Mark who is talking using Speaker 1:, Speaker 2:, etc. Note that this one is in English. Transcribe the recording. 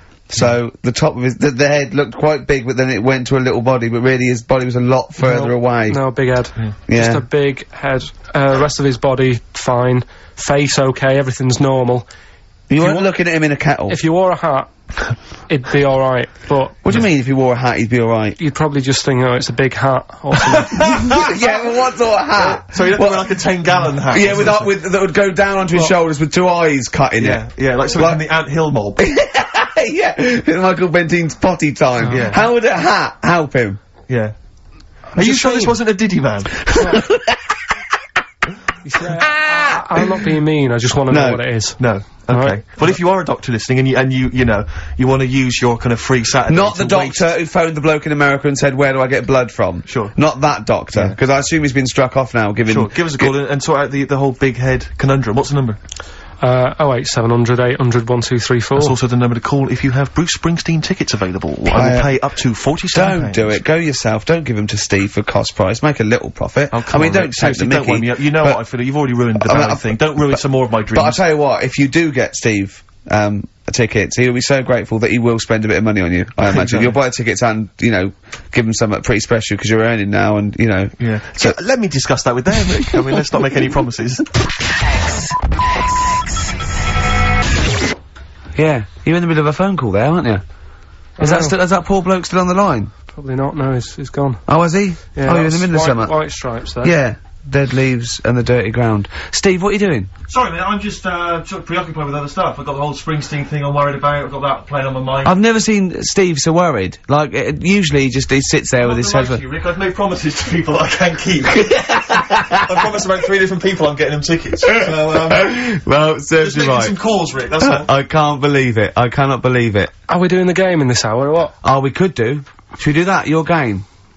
Speaker 1: So the top of his, the, the head looked quite big, but then it went to a little body, but really his body was a lot further
Speaker 2: No,
Speaker 1: away.
Speaker 2: No, big head.
Speaker 1: Yeah.
Speaker 2: Just a big head. Uh, rest of his body, fine. Face, okay, everything's normal.
Speaker 1: You weren't looking at him in a kettle.
Speaker 2: If you wore a hat, it'd be alright, but
Speaker 1: What do you mean if he wore a hat he'd be alright?
Speaker 2: you'd probably just think, oh, it's a big hat or something.
Speaker 1: yeah, but what sort of hat?
Speaker 3: So you don't
Speaker 1: What-
Speaker 3: wear like a 10 gallon hat.
Speaker 1: Yeah,
Speaker 3: or
Speaker 1: with,
Speaker 3: something.
Speaker 1: with that would go down onto his shoulders with two eyes cut in
Speaker 3: Yeah,
Speaker 1: it.
Speaker 3: yeah, like something
Speaker 1: Like-
Speaker 3: from the Ant Hill mob.
Speaker 1: yeah, Michael Bentine's potty time.
Speaker 3: Yeah.
Speaker 1: How would a hat help him?
Speaker 3: yeah. Are you
Speaker 2: just
Speaker 3: sure this
Speaker 2: saying.
Speaker 3: wasn't a Diddy man?
Speaker 2: I, am not being mean, I just want to
Speaker 1: No.
Speaker 2: know what it is.
Speaker 3: No. Okay.
Speaker 2: right.
Speaker 3: Well, if you are a doctor listening and you, and you, you know, you want to use your kind of free Saturday
Speaker 1: Not the
Speaker 3: to wait-
Speaker 1: doctor who phoned the bloke in America and said, "Where do I get blood from?"
Speaker 3: Sure.
Speaker 1: Not that doctor, because I assume he's been struck off now. Given
Speaker 3: Sure, give us a call and, and sort out the, the whole big head conundrum. What's the number?
Speaker 2: Uh, 08700 800 1234.
Speaker 1: Oh.
Speaker 3: That's also the number to call if you have Bruce Springsteen tickets available. I
Speaker 1: Player.
Speaker 3: will pay up to forty-seven.
Speaker 1: don't
Speaker 3: pounds.
Speaker 1: do it. Go yourself. Don't give them to Steve for cost price. Make a little profit.
Speaker 3: Oh, come
Speaker 1: I mean,
Speaker 3: on,
Speaker 1: don't take
Speaker 3: Rick,
Speaker 1: the
Speaker 3: seriously,
Speaker 1: Mickey.
Speaker 3: don't wind me up. You know
Speaker 1: but,
Speaker 3: what I feel. You've already ruined the
Speaker 1: I mean,
Speaker 3: ballad
Speaker 1: I-
Speaker 3: thing. Don't ruin some more of my
Speaker 1: But I'll
Speaker 3: dreams.
Speaker 1: tell you what, if you do get Steve um, a ticket, he'll be so grateful that he will spend a bit of money on you. I imagine
Speaker 3: Exactly.
Speaker 1: you'll buy the tickets and you know give him something pretty special because you're earning now, and you know.
Speaker 3: yeah. So let me discuss that with them. Rick. I mean, let's not make any promises.
Speaker 1: Yeah, you're in the middle of a phone call there, aren't you? Is
Speaker 3: Oh.
Speaker 1: that
Speaker 2: know.
Speaker 1: still, is that poor bloke still on the line?
Speaker 2: Probably not. No, he's he's gone.
Speaker 1: Oh, is he?
Speaker 2: Yeah,
Speaker 1: oh, you're in
Speaker 2: that's
Speaker 1: the middle of
Speaker 2: white,
Speaker 1: summer.
Speaker 2: White stripes there.
Speaker 1: Yeah. Dead leaves and the dirty ground. Steve, what are you doing?
Speaker 3: Sorry, mate, I'm just uh, sort of preoccupied with other stuff. I've got the whole Springsteen thing I'm worried about. I've got that playing on my mind.
Speaker 1: I've never seen Steve so worried. Like, uh, usually he just he sits there with his
Speaker 3: Not gonna lie
Speaker 1: headphones.
Speaker 3: to you, Rick, I've made promises to people that I can't keep. I promised about three different people I'm getting them tickets. So, um,
Speaker 1: well, serves
Speaker 3: just making some calls, Rick, that's all.
Speaker 1: I can't believe it. I cannot believe it.
Speaker 2: Are we doing the game in this hour or what?
Speaker 1: Oh, we could do. Should we do that? Your game.